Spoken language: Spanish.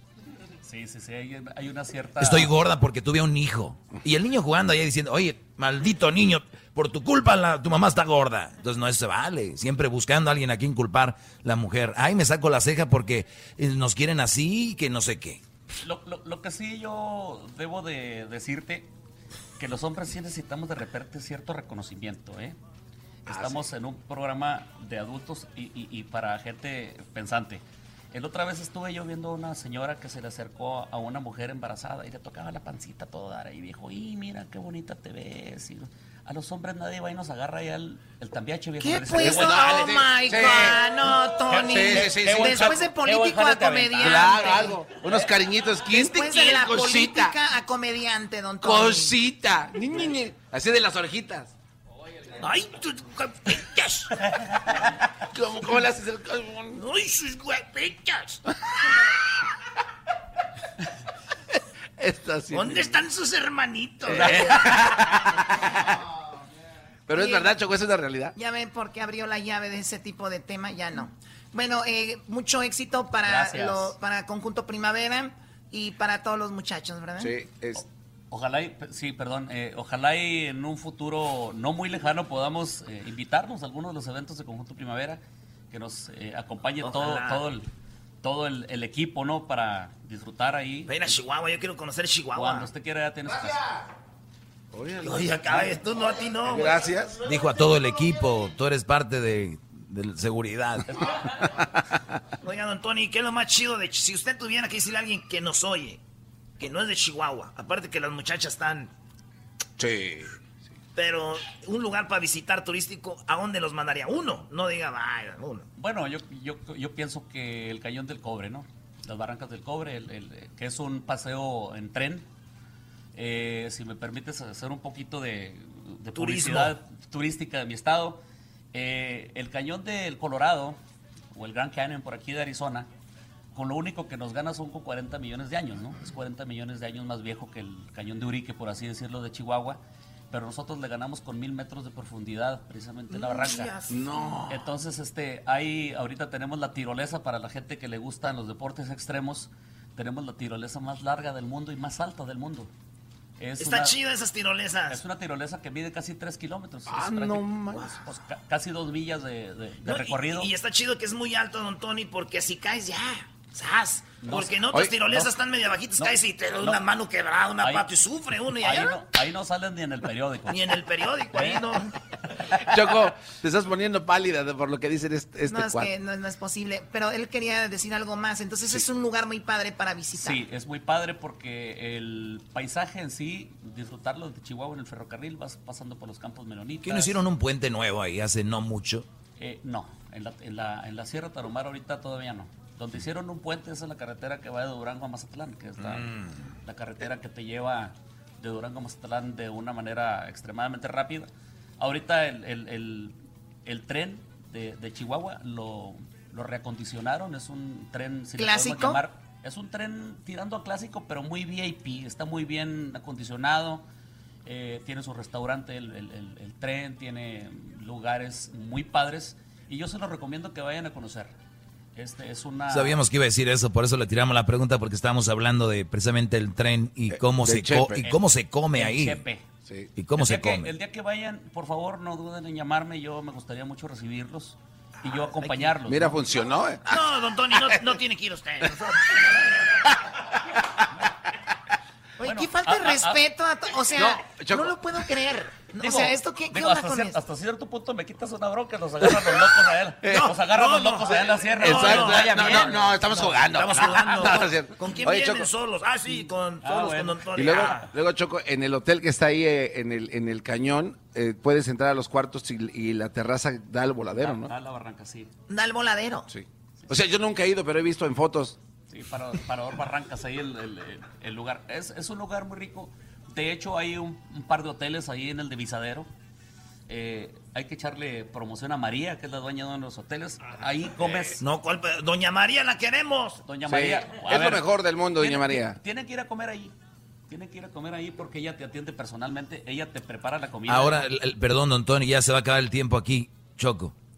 Sí, sí, sí, hay, hay una cierta... Estoy gorda porque tuve un hijo. Y el niño jugando allá diciendo, oye, maldito niño, por tu culpa la- tu mamá está gorda. Entonces no, eso se vale. Siempre buscando a alguien a quien culpar la mujer. Ay, me saco la ceja porque eh, nos quieren así, que no sé qué. Lo, lo- lo que sí yo debo de decirte, que los hombres sí necesitamos de repente cierto reconocimiento, ¿eh? Estamos en un programa de adultos y, y- y para gente pensante. El otra vez estuve yo viendo a una señora que se le acercó a una mujer embarazada y le tocaba la pancita a todo dar y dijo, y mira qué bonita te ves. Y a los hombres nadie va y nos agarra ya el, el tambiache viejo. ¿Qué Le dice, pues? "Qué buena- Oh my God, no, Tony. Después de político a comediante. Claro, algo. Unos cariñitos. ¿Quién te Después de quiere, la cosita? política a comediante, don Tony. Cosita. Ni, ni, ni. Así de las orejitas. Ay, tú. ¿Cómo, cómo le haces el.? ¡Ay, sus guapechas! Esta sí. ¿Dónde están sus hermanitos? Pero es verdad, Choco, esa es la realidad. Ya ven por qué abrió la llave de ese tipo de tema, ya no. Bueno, eh, mucho éxito para, Gracias. lo- para Conjunto Primavera y para todos los muchachos, ¿verdad? O- Ojalá, y, pe- sí, perdón, eh, ojalá y en un futuro no muy lejano podamos eh, invitarnos a algunos de los eventos de Conjunto Primavera, que nos eh, acompañe todo, Ojalá. todo, el, todo el, el equipo, ¿no? Para disfrutar ahí. Ven a Chihuahua, yo quiero conocer Chihuahua. Cuando usted quiera ya tienes casa. Oye, acá esto no a ti no. güey. Dijo a todo el equipo, tú eres parte de, de seguridad. Oiga, don Tony, ¿qué es lo más chido de Chi- Si usted tuviera que decirle a alguien que nos oye, que no es de Chihuahua, aparte que las muchachas están. Sí. Pero un lugar para visitar turístico, ¿a dónde los mandaría? Uno, no diga, vaya, uno. Bueno, yo, yo, yo pienso que el Cañón del Cobre, ¿no? Las Barrancas del Cobre, el- el- que es un paseo en tren. Eh, si me permites hacer un poquito de, de Turismo. publicidad turística de mi estado, eh, el Cañón del Colorado, o el Grand Canyon por aquí de Arizona, con lo único que nos gana son con 40 millones de años, ¿no? Es 40 millones de años más viejo que el Cañón de Urique, por así decirlo, de Chihuahua. pero nosotros le ganamos con mil metros de profundidad, precisamente en la No barranca. digas. No. Entonces, este, ahí ahorita tenemos la tirolesa para la gente que le gustan los deportes extremos. Tenemos la tirolesa más larga del mundo y más alta del mundo. Es Está una- chida esas tirolesas. Es una tirolesa que mide casi 3 kilómetros. Ah, Es prácti- no manches. pues, pues, ca- casi dos millas de, de- de No, y- recorrido. Y, está chido que es muy alto, don Tony, porque si caes ya, ¡zas! No, porque en oye, otras tirolesas no. están media bajitas, No, caes y te da no. una mano quebrada, una Ahí- pata y sufre uno y ahí, allá. no, ahí no salen ni en el periódico. Ni en el periódico, ahí no. Choco, te estás poniendo pálida de por lo que dicen este, este no, es cuate. que no, no es posible. Pero él quería decir algo más. Entonces es un lugar muy padre para visitar. Sí, es muy padre porque el paisaje en sí, disfrutarlo de Chihuahua en el ferrocarril, vas pasando por los campos melonitas. ¿Qué no hicieron un puente nuevo ahí hace no mucho? Eh, no, en la, en, la, en la Sierra Tarumara ahorita todavía no. Donde hicieron un puente, esa es la carretera que va de Durango a Mazatlán, que es la, Mm. la carretera que te lleva de Durango a Mazatlán de una manera extremadamente rápida. Ahorita el, el- el- el tren de, de Chihuahua lo, lo reacondicionaron, es un tren, si le podemos ¿Clásico? llamar, es un tren tirando a clásico, pero muy VIP, está muy bien acondicionado. eh, tiene su restaurante, el, el- el- el tren, tiene lugares muy padres. Y yo se los recomiendo que vayan a conocer. Este es una. Sabíamos que iba a decir eso, por eso le tiramos la pregunta porque estábamos hablando de precisamente el tren y cómo, del se, co- Chepe. y cómo se come Del ahí. Chepe. Y cómo El se día que- come. el día que vayan, por favor, no duden en llamarme. Yo me gustaría mucho recibirlos y yo acompañarlos. Mira, ¿no? funcionó, ¿eh? No, don Tony, no, no tiene que ir usted. Oye, qué falta de ah, ah, ah. respeto. a to- o sea, no, lo puedo creer. No, Digo, o sea, ¿esto qué, qué digo, onda hasta, con cier- esto? hasta cierto punto me quitas una bronca, los agarran los locos a él. Los agarran los locos a él en la sierra. Exacto. No, no, vaya No, no, bien. no, estamos jugando. Estamos No, jugando. no es cierto. ¿Con quién Oye, vienen Choco. solos? Ah, sí, con, solos con don Tony. Y luego, Ah. luego Choco, en el hotel que está ahí eh, en el, en el cañón, eh, puedes entrar a los cuartos y, y la terraza da al voladero, ¿no? Da la barranca, sí. Da el voladero. Sí. O sea, yo nunca he ido, pero he visto en fotos. Sí, para, Parador Barrancas, ahí el, el- el- el lugar. Es, es un lugar muy rico. De hecho, hay un, un par de hoteles ahí en el Divisadero. Eh, hay que echarle promoción a María, que es la dueña de uno de los hoteles. Ahí comes. Ah, No, ¿cuál pe- Doña María la queremos. Doña María. a es ver, lo mejor del mundo, doña tienen- María. Tienen que ir a comer ahí. Tienen que ir a comer ahí porque ella te atiende personalmente. Ella te prepara la comida. Ahora, el- el- perdón, don Tony, ya se va a acabar el tiempo aquí, Choco.